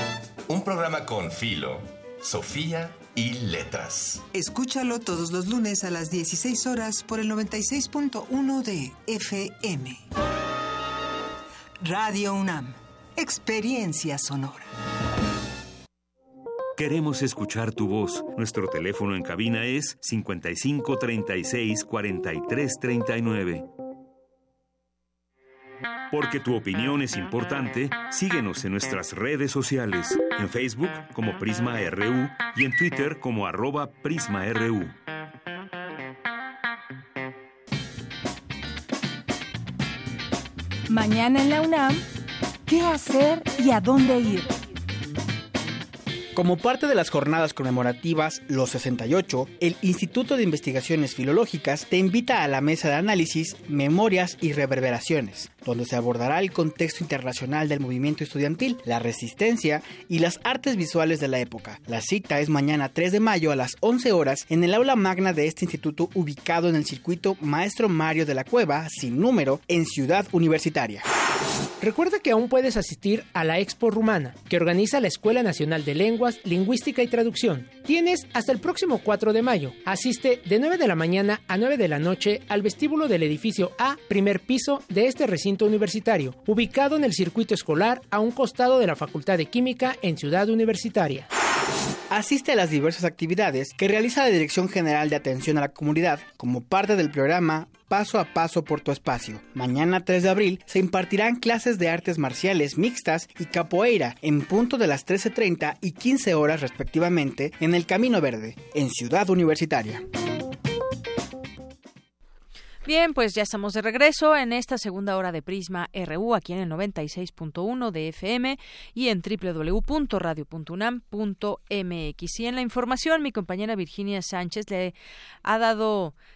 un programa con Filo, Sofía y Letras. Escúchalo todos los lunes a las 16 horas por el 96.1 de FM. Radio UNAM, experiencia sonora. Queremos escuchar tu voz. Nuestro teléfono en cabina es 55 36 43 39. Porque tu opinión es importante, síguenos en nuestras redes sociales, en Facebook como Prisma RU y en Twitter como arroba PrismaRU. Mañana en la UNAM, ¿qué hacer y a dónde ir? Como parte de las jornadas conmemorativas Los 68, el Instituto de Investigaciones Filológicas te invita a la mesa de análisis Memorias y Reverberaciones, donde se abordará el contexto internacional del movimiento estudiantil, la resistencia y las artes visuales de la época. La cita es mañana 3 de mayo a las 11 horas en el aula magna de este instituto ubicado en el circuito Maestro Mario de la Cueva, sin número, en Ciudad Universitaria. Recuerda que aún puedes asistir a la Expo Rumana, que organiza la Escuela Nacional de Lenguas, Lingüística y Traducción. Tienes hasta el próximo 4 de mayo. Asiste de 9 de la mañana a 9 de la noche al vestíbulo del edificio A, primer piso de este recinto universitario, ubicado en el circuito escolar a un costado de la Facultad de Química en Ciudad Universitaria. Asiste a las diversas actividades que realiza la Dirección General de Atención a la Comunidad como parte del programa Paso a Paso por tu Espacio. Mañana 3 de abril se impartirán clases de artes marciales mixtas y capoeira en punto de las 13.30 y 15 horas respectivamente en el Camino Verde, en Ciudad Universitaria. Bien, pues ya estamos de regreso en esta segunda hora de Prisma RU aquí en el 96.1 de FM y en www.radio.unam.mx. Y en la información, mi compañera Virginia Sánchez le ha dado